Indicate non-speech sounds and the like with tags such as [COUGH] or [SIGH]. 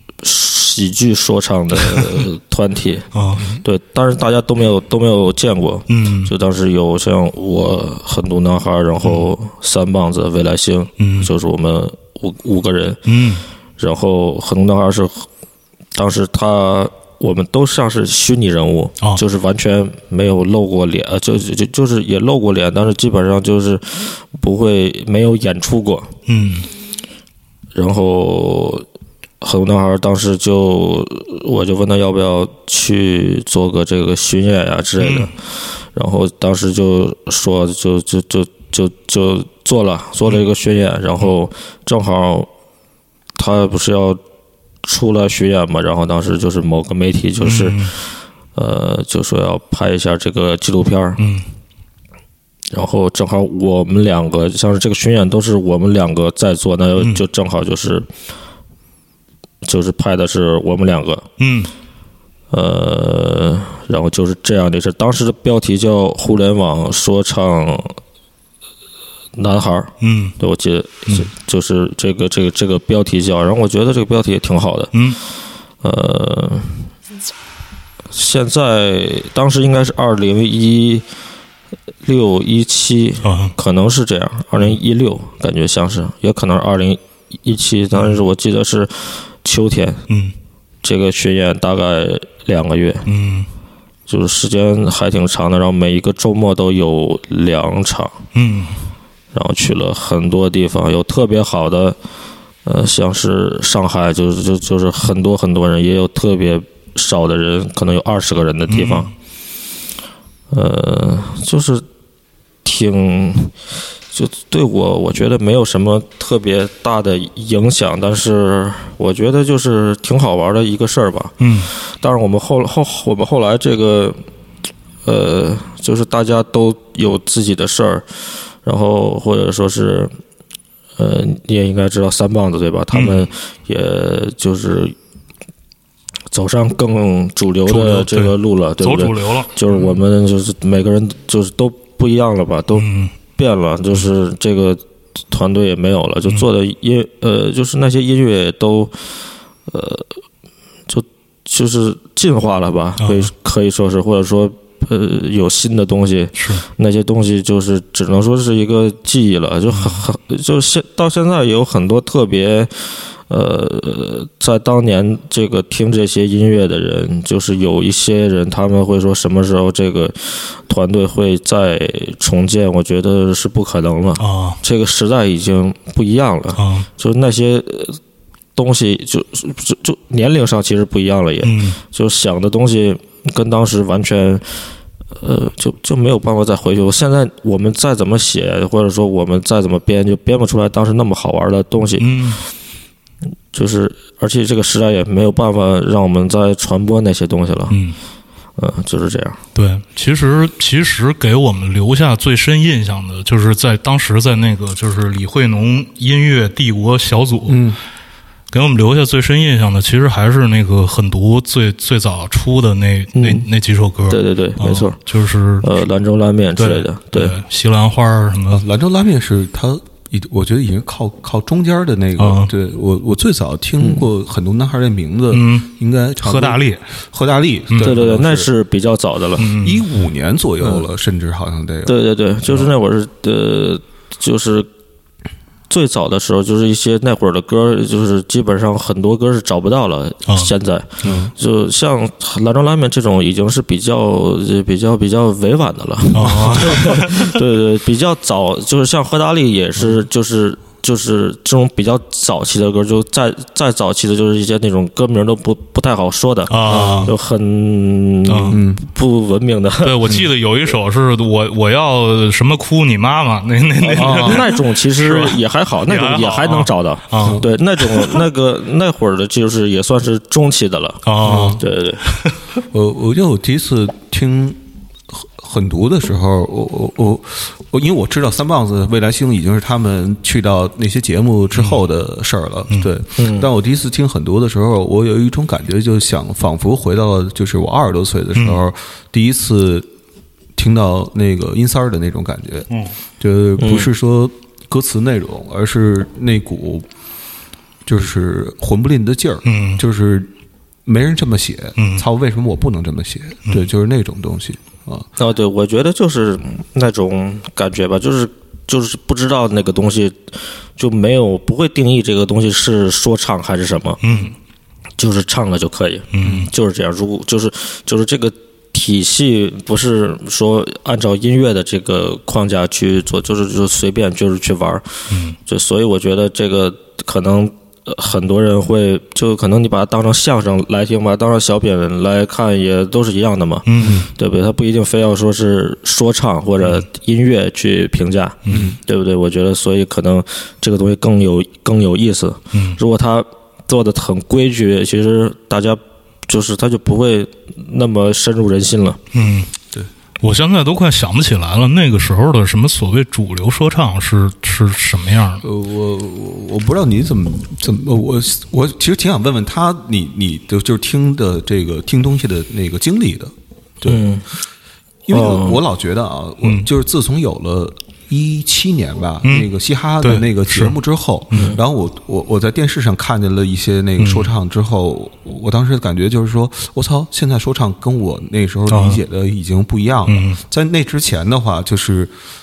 喜剧说 [LAUGHS] 唱的团体，哦，对，但是大家都没有都没有见过。嗯就当时有像我狠毒男孩，然后三棒子、未来星，嗯就是我们五五个人，嗯然后很多男孩是，当时他我们都像是虚拟人物，哦就是完全没有露过脸，呃就就就是也露过脸，但是基本上就是不会没有演出过。嗯然后很多男孩当时就我就问他要不要去做个这个巡演呀、之类的，然后当时就说就就就就就做了做了一个巡演，然后正好他不是要出来巡演嘛，然后当时就是某个媒体就是、嗯呃就说要拍一下这个纪录片儿，嗯然后正好我们两个像是这个巡演都是我们两个在做，那嗯就正好就是、就是拍的是我们两个，嗯呃，然后就是这样的事。当时的标题叫“互联网说唱男孩儿嗯”，对我记得、是就是这个这个这个标题叫，然后我觉得这个标题也挺好的，嗯呃，现在当时应该是二零一六一七，啊可能是这样，二零一六感觉像是，也可能是二零一七，但是我记得是秋天，嗯这个巡演大概两个月，嗯就是时间还挺长的，然后每一个周末都有两场，嗯然后去了很多地方，有特别好的，呃，像是上海，就是就就是很多很多人，也有特别少的人，可能有二十个人的地方，呃，就是挺，就对我我觉得没有什么特别大的影响，但是我觉得就是挺好玩的一个事儿吧。嗯但是我们后后我们后来这个，呃，就是大家都有自己的事儿，然后或者说是，呃，你也应该知道三棒子对吧？他嗯们也就是走上更主流主流的这个路了，对走不对主？流了，就是我们就是每个人就是都不一样了吧，都嗯变了，就是这个团队也没有了，就做的音、呃，就是那些音乐都呃，就就是进化了吧，啊可以可以说是，或者说呃有新的东西，是那些东西就是只能说是一个记忆了，就很很就现到现在也有很多特别呃，在当年这个听这些音乐的人，就是有一些人他们会说什么时候这个团队会再重建，我觉得是不可能了。啊这个时代已经不一样了，啊就那些呃东西就就就年龄上其实不一样了也，嗯就想的东西跟当时完全，呃，就就没有办法再回去。我现在我们再怎么写，或者说我们再怎么编，就编不出来当时那么好玩的东西。嗯就是，而且这个时代也没有办法让我们再传播那些东西了。嗯，嗯，就是这样。对，其实其实给我们留下最深印象的，就是在当时在那个就是李慧农音乐帝国小组，嗯，给我们留下最深印象的，其实还是那个狠毒最最早出的那、那嗯那几首歌，对对对，啊没错。就是呃，兰州拉面之类的，对，西兰花儿什么啊，兰州拉面是它已，我觉得已经靠靠中间的那个。啊对我，我最早听过很多男孩的名字，嗯应该差不多喝大力，何大力，对对对，那是是嗯比较早的了。一五年左右了，甚至好像得有。对对对，就是那会儿是呃，就是最早的时候，就是一些那会儿的歌，就是基本上很多歌是找不到了。啊现在嗯，就像兰州拉面这种，已经是比较呃比较比较委婉的了。啊， [LAUGHS] 对对对，比较早，就是像赫达利也是，就是。就是这种比较早期的歌，就再再早期的，就是一些那种歌名都不不太好说的啊就很啊嗯，不文 [LAUGHS] 明的。对，我记得有一首是我我要什么哭你妈妈，那那 [LAUGHS] 那啊，那种其实也还好，那种 [LAUGHS] 也也还好还能找到。啊对，那种那个那会儿的，就是也算是中期的了。啊对对对，我呃我记得我第一次听狠狠毒的时候，我我我我，因为我知道三棒子未来星已经是他们去到那些节目之后的事儿了，嗯对。但我第一次听狠毒的时候，我有一种感觉，就想仿佛回到了就是我二十多岁的时嗯候，第一次听到那个音三儿的那种感觉，嗯，就是不是说歌词内容，而是那股就是魂不吝的劲儿，嗯就是没人这么写，嗯操，为什么我不能这么写？对，就是那种东西啊，啊对，我觉得就是那种感觉吧，就是就是不知道那个东西就没有不会定义这个东西是说唱还是什么，嗯就是唱了就可以，嗯就是这样。如果就是就是这个。体系不是说按照音乐的这个框架去做，就是就随便就是去玩儿，嗯就所以我觉得这个可能呃很多人会，就可能你把它当成相声来听，把它当成小品来看，也都是一样的嘛，嗯对不对？它不一定非要说是说唱或者音乐去评价，嗯对不对？我觉得，所以可能这个东西更有更有意思。嗯如果它做的很规矩，其实大家就是它就不会那么深入人心了。嗯，对，我现在都快想不起来了，那个时候的什么所谓主流说唱是是什么样的？呃，我我我不知道你怎么怎么，我我其实挺想问问他，你你就就是听的这个听东西的那个经历的，对，嗯因为哦我老觉得啊，我就是自从有了。一七年吧，嗯那个嘻哈对嗯的那个节目之后，然后我我我在电视上看见了一些那个说唱之后，我当时感觉就是说，我操，现在说唱跟我那时候理解的已经不一样了。啊嗯在那之前的话，就是